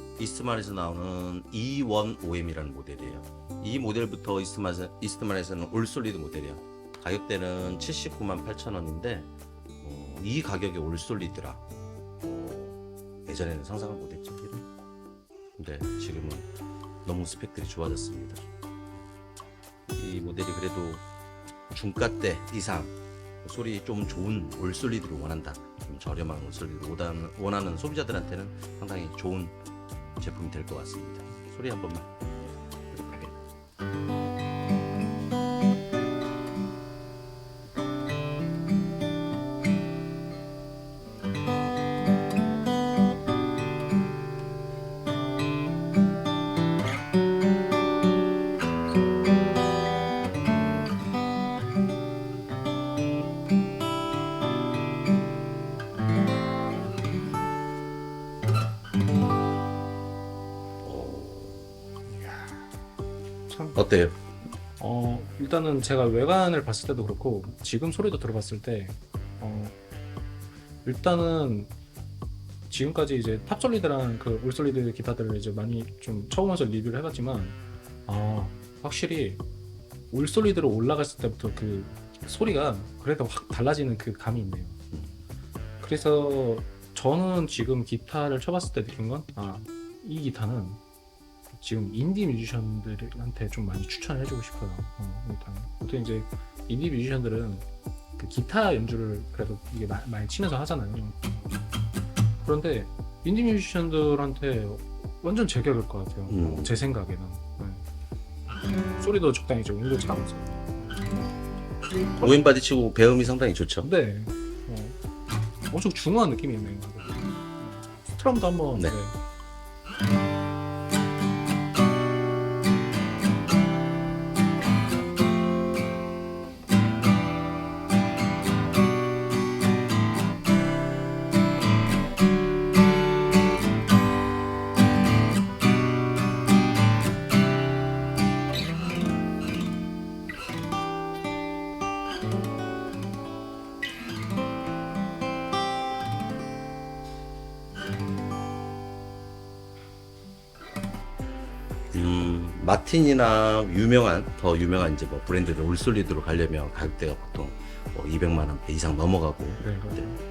이스트만에서 나오는 E1OM이라는 모델이에요. 이 모델부터 이스트만, 이스트만에서는 올솔리드 모델이에요. 가격대는 79만 8천원인데 어, 이 가격에 올솔리드라 어, 예전에는 상상을 못했죠 근데 지금은 너무 스펙들이 좋아졌습니다. 이 모델이 그래도 중가 대 이상 소리 좀 좋은 올솔리드를 원한다. 좀 저렴한 올솔리드를 원하는, 소비자들한테는 상당히 좋은 제품이 될 것 같습니다. 소리 한 번만. 참. 어때요? 어 일단은 제가 외관을 봤을 때도 그렇고 지금 소리도 들어봤을 때 어, 일단은 지금까지 이제 탑솔리드랑 그 올솔리드 기타들을 이제 많이 좀 처음 와서 리뷰를 해봤지만 아 확실히 올솔리드로 올라갔을 때부터 그 소리가 그래도 확 달라지는 그 감이 있네요. 그래서 저는 지금 기타를 쳐봤을 때 느낀 건아이 기타는 지금 인디 뮤지션들한테 좀 많이 추천을 해주고 싶어요. 어, 일단 보통 이제 인디 뮤지션들은 그 기타 연주를 그래도 이게 마- 많이 치면서 하잖아요. 그런데 인디 뮤지션들한테 완전 제격일 것 같아요. 음. 어, 제 생각에는 네. 소리도 적당히 좀 음도 잘하면서. 오인 바디 치고 배음이 상당히 좋죠. 네. 어, 엄청 중후한 느낌이 있네요. 스트럼도 한번. 네. 네. 음, 마틴이나 유명한 더 유명한 이제 뭐 브랜드들 올솔리드로 가려면 가격대가 보통 뭐 200만 원대 이상 넘어가고 네, 네,